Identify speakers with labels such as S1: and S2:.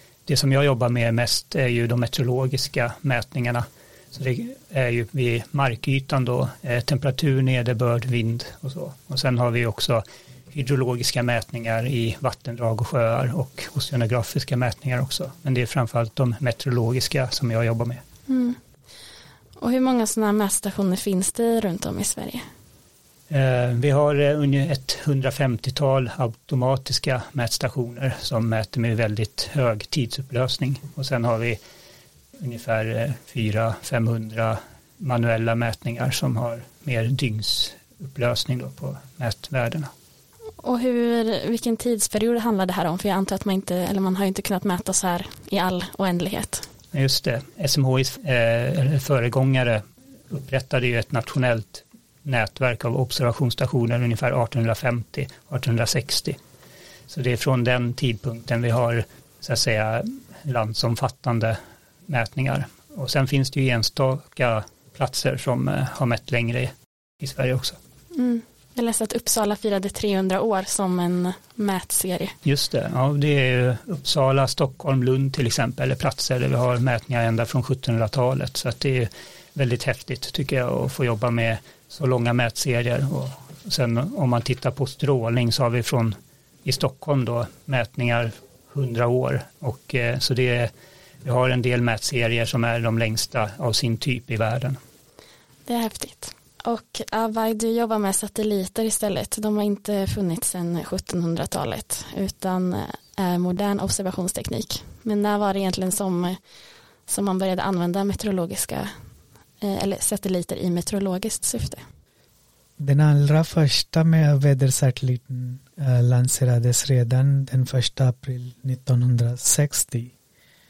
S1: det som jag jobbar med mest är ju de meteorologiska mätningarna. Så det är ju vid markytan då, eh, temperatur, nederbörd, vind och så. Och sen har vi också hydrologiska mätningar i vattendrag och sjöar och oceanografiska mätningar också. Men det är framförallt de meteorologiska som jag jobbar med. Mm.
S2: Och hur många sådana mätstationer finns det runt om i Sverige?
S1: Eh, vi har ungefär ett 150-tal automatiska mätstationer som mäter med väldigt hög tidsupplösning och sen har vi ungefär 400-500 manuella mätningar som har mer dygnsupplösning då på mätvärdena.
S2: Och hur, vilken tidsperiod handlar det här om? För jag antar att man inte, eller man har inte kunnat mäta så här i all oändlighet.
S1: Just det, SMHIs eh, föregångare upprättade ju ett nationellt nätverk av observationsstationer ungefär 1850-1860. Så det är från den tidpunkten vi har så att säga landsomfattande mätningar. Och sen finns det ju enstaka platser som eh, har mätt längre i Sverige också.
S2: Mm. Jag läste att Uppsala firade 300 år som en mätserie.
S1: Just det, ja, det är Uppsala, Stockholm, Lund till exempel, eller platser där vi har mätningar ända från 1700-talet. Så att det är väldigt häftigt tycker jag att få jobba med så långa mätserier. Och sen om man tittar på strålning så har vi från i Stockholm då mätningar 100 år och eh, så det är, vi har en del mätserier som är de längsta av sin typ i världen.
S2: Det är häftigt. Och Avaj, du jobbar med satelliter istället. De har inte funnits sedan 1700-talet utan eh, är modern observationsteknik. Men när var det egentligen som, som man började använda meteorologiska Eh, eller satelliter i meteorologiskt syfte.
S3: Den allra första med vädersatelliten eh, lanserades redan den första april 1960.